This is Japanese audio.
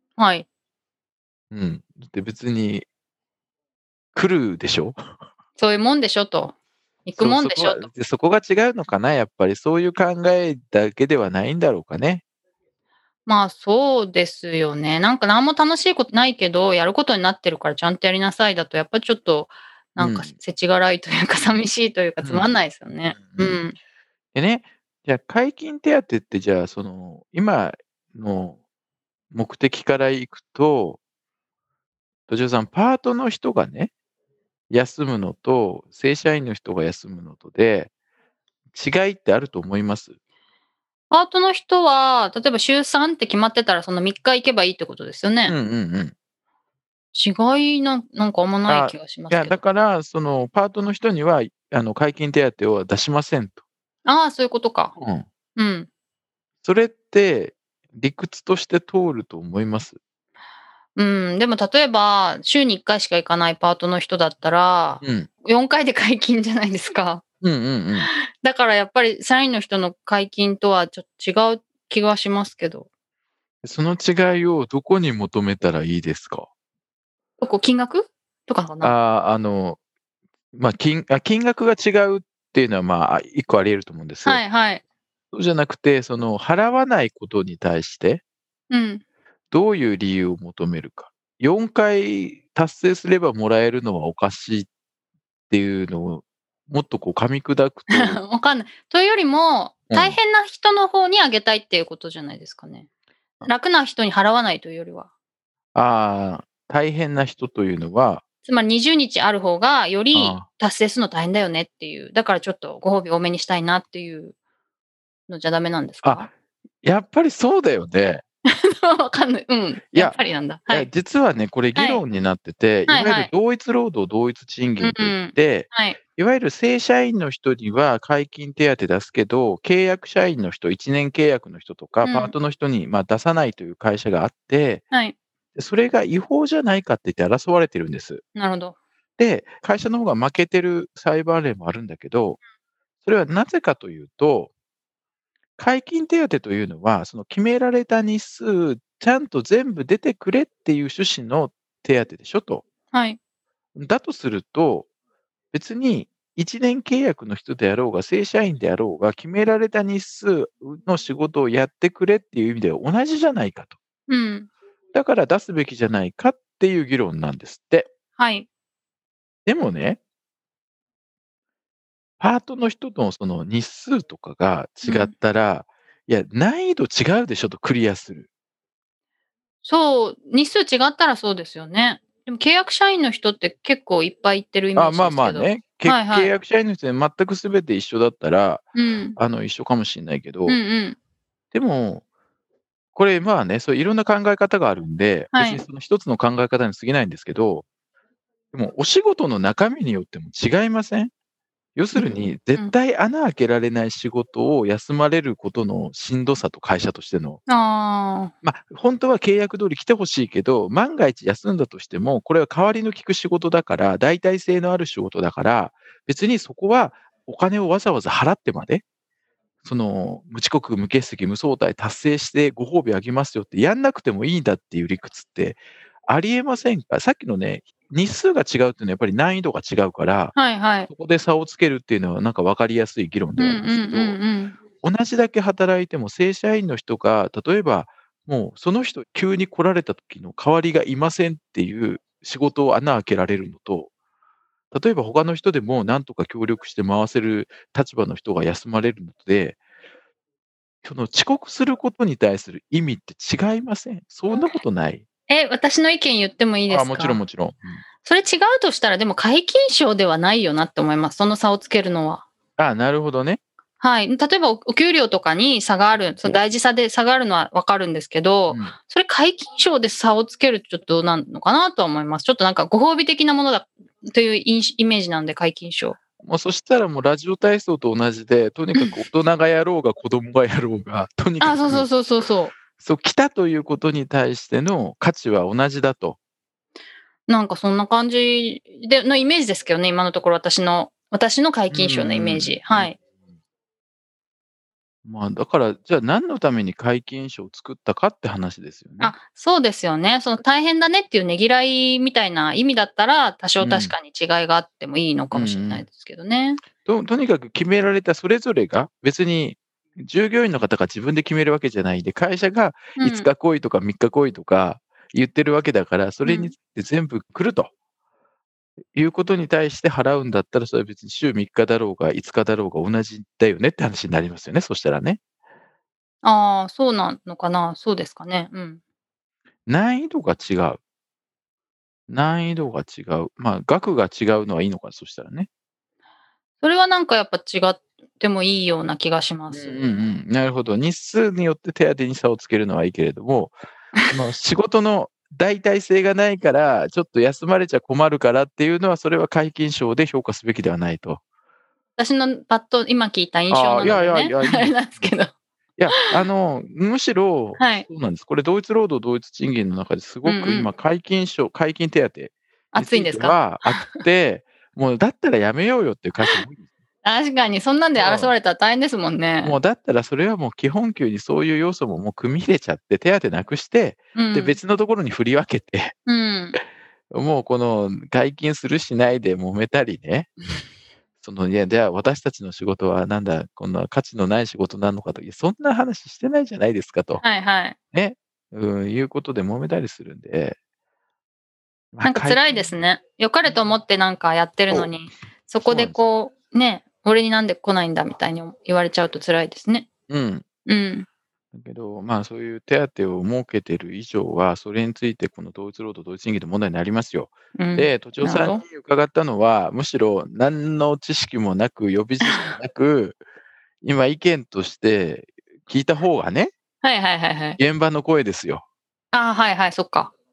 はいうん。だって別に、来るでしょそういうもんでしょと行くもんでしょそうとそこはそこが違うのかなやっぱりそういう考えだけではないんだろうかね。まあそうですよね。なんか何も楽しいことないけど、やることになってるからちゃんとやりなさいだと、やっぱちょっと、なんかうん世知辛いというか、寂しいというか、うんつまんないですよね。う。うんんでね、じゃあ解禁手当ってじゃあその今の目的からいくと、土壌さん、パートの人がね、休むのと正社員の人が休むのとで違いってあると思いますパートの人は、例えば週3って決まってたら、その3日行けばいいってことですようんね。うんうん。違いなん、なんかあんまない気がしまいすや、けだど。から、そのパートの人にはあの解禁手当は出しませんと。ああ、そういうことか。うん、うん。それって理屈として通ると思いますうん。でも例えば、週に1回しか行かないパートの人だったら、うん。 4回で解禁じゃないですか。うんうんうん。だからやっぱり社員の人の解禁とはちょっと違う気がしますけど。その違いをどこに求めたらいいですかこう金額とかかなあーあの、まあ金あ、金額が違うっていうのは、まあ、あ一個あり得ると思うんですよ。はいはい。そうじゃなくて、その、払わないことに対して、うん。 どういう理由を求めるか。4回達成すればもらえるのはおかしいっていうのを、もっとこう噛み砕 くと、わかんない。というよりも、うん大変な人の方にあげたいっていうことじゃないですかね。楽な人に払わないというよりは。ああ、大変な人というのは、つまり20日ある方がよりあ達成するの大変だよねっていう。だからちょっとご褒美多めにしたいなっていうのじゃダメなんですあかやっぱりそうだよね。 わかんない。うん。いややっぱりなんだ。いはやい。実はね、これはい議論になってて、はいいはいわゆる同一労働同一賃金といって、はい。いわゆる正社員の人には解禁手当出すけど、契約社員の人、1年契約の人とか、うんパートの人にまあ出さないという会社があって、はい。それが違法じゃないかって言って争われてるんです。なるほど。で、会社の方が負けてる裁判例もあるんだけど、それはなぜかというと、解禁手当というのは、その決められた日数、ちゃんと全部出てくれっていう趣旨の手当でしょと。はい。だとすると、別に1年契約の人であろうが、正社員であろうが、決められた日数の仕事をやってくれっていう意味では同じじゃないかと。うん。だから出すべきじゃないかっていう議論なんですって。はい。でもね、パートの人とその日数とかが違ったら、いや、難易度違うでしょとクリアする。そう、日数違ったらそうですよね。でも契約社員の人って結構いっぱい行ってるイメーあジですけど。まあまあ。ね、けはいはい契約社員の人で全く全て一緒だったら、うん。あの一緒かもしれないけど、うんうん。でも、これ、まあね、そういろんな考え方があるんで、はい別にその一つの考え方に過ぎないんですけど、でも、お仕事の中身によっても違いません要するに、絶対穴開けられない仕事を休まれることのしんどさと会社としての、あまあ、本当は契約通り来てほしいけど、万が一休んだとしても、これは代わりの効く仕事だから、代替性のある仕事だから、別にそこはお金をわざわざ払ってまで、その、無遅刻、無欠席、無相対達成してご褒美あげますよって、やんなくてもいいんだっていう理屈って、ありえませんかさっきのね、日数が違うっていうのはやっぱり難易度が違うから、あ。はいはい。そこで差をつけるっていうのはなんか分かりやすい議論うでんはうあるんんですけど、うん同じだけ働いても正社員の人が、例えばもうその人急に来られた時の代わりがいませんっていう仕事を穴開けられるのと、例えば他の人でも何とか協力して回せる立場の人が休まれるので、その遅刻することに対する意味って違いませんそんなことない。え、私の意見言ってもいいですかあもちろんもちろん。うんそれ違うとしたら、でも皆勤賞ではないよなって思います。その差をつけるのは。あなるほどね。はい。例えば、おお給料とかに差がある、その大事さで差があるのはわかるんですけど、うんそれ皆勤賞で差をつけるとちょっとどうなのかなとは思います。ちょっとなんかご褒美的なものだという印イメージなんで皆勤賞。もうそしたらもうラジオ体操と同じで、とにかく大人がやろうが子供がやろうが、とにかくあ、そうそうそうそうそそう来たということに対しての価値は同じだと。う。なんかそんな感じでのイメージですけどね、今のところ私の、私の皆勤賞のイメージ。うんはい。まあだから、じゃあ何のために皆勤賞を作ったかって話ですよね。あ、そうですよね。その大変だねっていうねぎらいみたいな意味だったら、多少確かに違いがあってもいいのかもしれないですけどね。ととにかく決められたそれぞれが別に従業員の方が自分で決めるわけじゃないんで会社がうん5日来いとか3日来いとか言ってるわけだからそれについて全部来ると。いうことに対して払うんだったら、それは別に週3日だろうが5日だろうが同じだよねって話になりますよね。そしたらね。ああ、そうなのかな。そうですかね。うん。難易度が違う。難易度が違う。まあ、額が違うのはいいのか、そしたらね。それはなんかやっぱ違ってもいいような気がします。うんうんうん、なるほど。日数によって手当に差をつけるのはいいけれども、その仕事の代替性がないから、ちょっと休まれちゃ困るからっていうのは、それは皆勤賞で評価すべきではないと。私のパッと今聞いた印象なので、ね、あーいやいやいやいいあれなんですけど。い や、あの、むしろ、はいそうなんです。これ、同一労働同一賃金の中ですごくうんうん今、皆勤賞、皆勤手当暑いんですか はあって、もうだったらやめようよっていう会社も多いんです確かに、そんなんで争われたら大変ですもんね。 もうだったらそれはもう基本給にそういう要素ももう組み入れちゃって手当なくして、うん、で別のところに振り分けて、 うん。もうこの解禁するしないで揉めたりね、そのいやじゃあ私たちの仕事はなんだ、こんな価値のない仕事なのかと、いやそんな話してないじゃないですかと、はいはい。うん、いうことで揉めたりするんで。まあなんか辛いです。ね。良かれと思ってなんかやってるのに、そこでこう、ね、俺になんで来ないんだみたいに言われちゃうと辛いですね。解禁うん。うん。だけど、まあそういう手当を設けてる以上は、それについてこの同一労働同一賃金の問題になりますよ。うん、で、都庁なるさんほに伺ったのは、むしろ何の知識もなく、予備知識もなく、 今意見として聞いた方がね、はいはいはいはい。現場の声ですよ。ああ、はいはい、そっか。